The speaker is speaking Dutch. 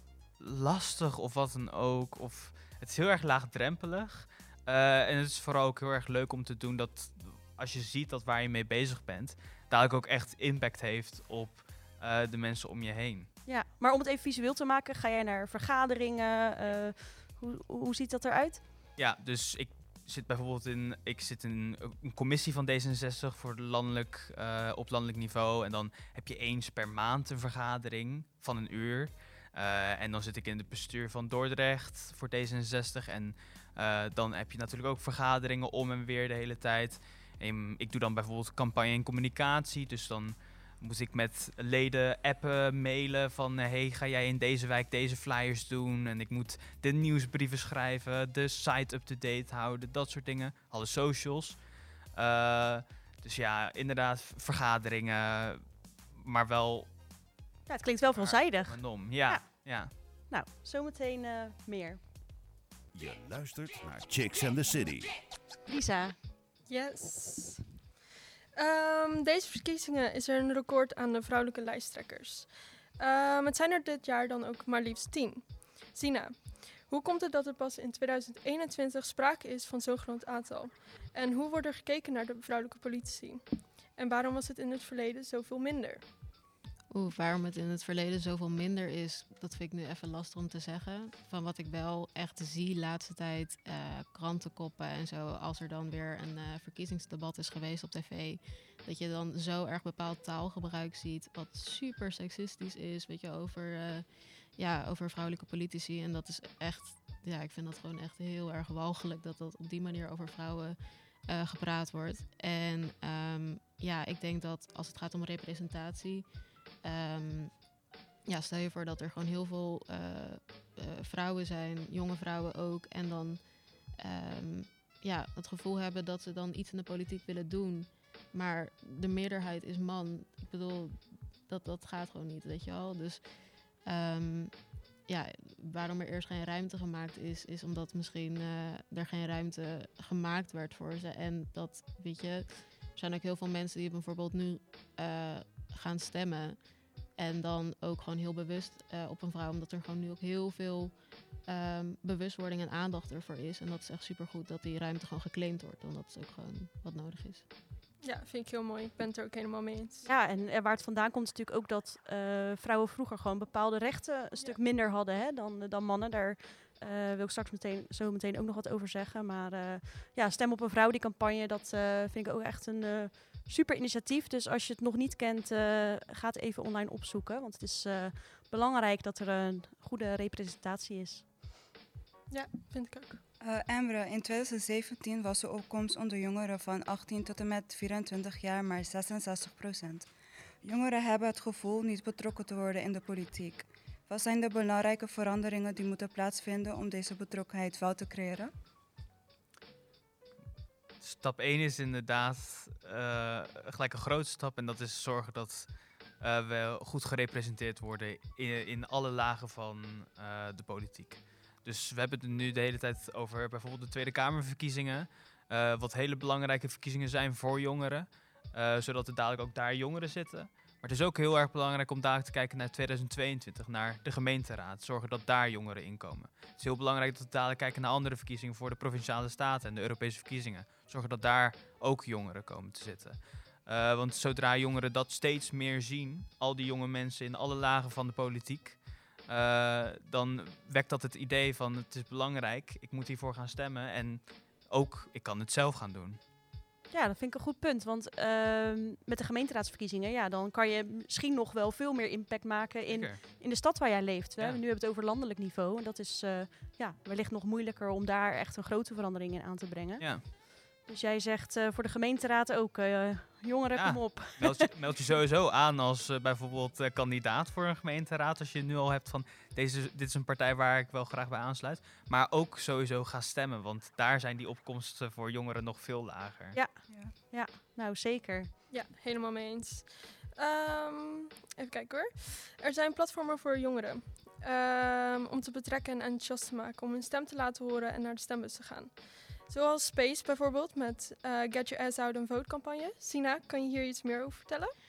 lastig of wat dan ook. Of, het is heel erg laagdrempelig. Eh, en het is vooral ook heel erg leuk om te doen dat als je ziet dat waar je mee bezig bent, dadelijk ook echt impact heeft op eh, de mensen om je heen. ja, maar om het even visueel te maken... ga jij naar vergaderingen? eh, hoe, hoe ziet dat eruit? Ja, dus ik zit bijvoorbeeld in, ik zit in een commissie van D66 voor landelijk, op landelijk niveau. En dan heb je eens per maand een vergadering van een uur. En dan zit ik in het bestuur van Dordrecht voor D66. En eh, dan heb je natuurlijk ook vergaderingen om en weer de hele tijd. En ik doe dan bijvoorbeeld campagne en communicatie. Dus dan moet ik met leden appen, mailen van... eh, hey, ga jij in deze wijk deze flyers doen? En ik moet de nieuwsbrieven schrijven, de site up-to-date houden, dat soort dingen. Alle socials. Eh, dus ja, inderdaad, vergaderingen, maar wel... Ja, het klinkt wel veelzijdig. Random. Ja, Ja. ja. Nou, zometeen eh, meer. Je luistert naar Chicks and the City. Lisa, Yes. Ehm, deze verkiezingen is er een record aan de vrouwelijke lijsttrekkers. Ehm, het zijn er dit jaar dan ook maar liefst tien. Sina, hoe komt het dat er pas in 2021 sprake is van zo'n groot aantal? En hoe wordt er gekeken naar de vrouwelijke politici? En waarom was het in het verleden zoveel minder? Oeh, waarom het in het verleden zoveel minder is, dat vind ik nu even lastig om te zeggen. Van wat ik wel echt zie laatste tijd, eh, krantenkoppen en zo, als er dan weer een eh, verkiezingsdebat is geweest op tv, dat je dan zo erg bepaald taalgebruik ziet, wat super seksistisch is, weet je, over, eh, ja, over vrouwelijke politici. En dat is echt, ja, ik vind dat gewoon echt heel erg walgelijk dat dat op die manier over vrouwen gepraat wordt. En ehm, ja, ik denk dat als het gaat om representatie, Ehm, ja, stel je voor dat er gewoon heel veel eh, eh, vrouwen zijn, jonge vrouwen ook, en dan ehm, ja, het gevoel hebben dat ze dan iets in de politiek willen doen, maar de meerderheid is man. Ik bedoel, dat, dat gaat gewoon niet, weet je wel. Dus ehm, ja, waarom er eerst geen ruimte gemaakt is, is omdat misschien eh, er geen ruimte gemaakt werd voor ze. En dat, weet je, er zijn ook heel veel mensen die bijvoorbeeld nu gaan stemmen. En dan ook gewoon heel bewust eh, op een vrouw, omdat er gewoon nu ook heel veel ehm, bewustwording en aandacht ervoor is. En dat is echt supergoed dat die ruimte gewoon geclaimd wordt, omdat het ook gewoon wat nodig is. Ja, vind ik heel mooi. Ik ben het er ook helemaal mee eens. Ja, en eh, waar het vandaan komt is natuurlijk ook dat eh, vrouwen vroeger gewoon bepaalde rechten een stuk minder hadden hè, dan, dan mannen. Daar eh, wil ik straks meteen, zo meteen ook nog wat over zeggen. Maar eh, ja, Stem op een Vrouw, die campagne, dat eh, vind ik ook echt een eh, super initiatief. Dus als je het nog niet kent, eh, ga het even online opzoeken. Want het is eh, belangrijk dat er een goede representatie is. Vind ik ook. Eh Emre, in 2017 was de opkomst onder jongeren van 18 tot en met 24 jaar maar 66% Jongeren hebben het gevoel niet betrokken te worden in de politiek. Wat zijn de belangrijke veranderingen die moeten plaatsvinden om deze betrokkenheid wel te creëren? Stap 1 is inderdaad eh, gelijk een grote stap. En dat is zorgen dat eh, we goed gerepresenteerd worden in, in alle lagen van eh, de politiek. Dus we hebben het nu de hele tijd over bijvoorbeeld de Tweede Kamerverkiezingen. wat hele belangrijke verkiezingen zijn voor jongeren. zodat er dadelijk ook daar jongeren zitten. Maar het is ook heel erg belangrijk om dadelijk te kijken naar 2022, naar de gemeenteraad. Zorgen dat daar jongeren in komen. Het is heel belangrijk dat we dadelijk kijken naar andere verkiezingen voor de provinciale staten en de Europese verkiezingen. Zorgen dat daar ook jongeren komen te zitten. Eh, want zodra jongeren dat steeds meer zien, al die jonge mensen in alle lagen van de politiek, eh, dan wekt dat het idee van het is belangrijk, ik moet hiervoor gaan stemmen en ook ik kan het zelf gaan doen. Ja, dat vind ik een goed punt. Want ehm, met de gemeenteraadsverkiezingen, ja, dan kan je misschien nog wel veel meer impact maken in, Zeker. in de stad waar jij leeft. Hè? Ja. Nu hebben we het over landelijk niveau. En dat is eh, ja, wellicht nog moeilijker om daar echt een grote verandering in aan te brengen. Ja. Dus jij zegt eh, voor de gemeenteraad ook, eh, jongeren, Ja. kom op. Meld je, meld je sowieso aan als eh, bijvoorbeeld eh, kandidaat voor een gemeenteraad. Als je nu al hebt van deze, dit is een partij waar ik wel graag bij aansluit. Maar ook sowieso ga stemmen, want daar zijn die opkomsten voor jongeren nog veel lager. Ja. Nou, zeker. Ja, helemaal mee eens. Ehm, even kijken hoor. Er zijn platformen voor jongeren. ehm, om te betrekken en enthousiast te maken. Om hun stem te laten horen en naar de stembus te gaan. Zoals Space bijvoorbeeld met eh, Get Your Ass Out and Vote campagne. Sina, kan je hier iets meer over vertellen?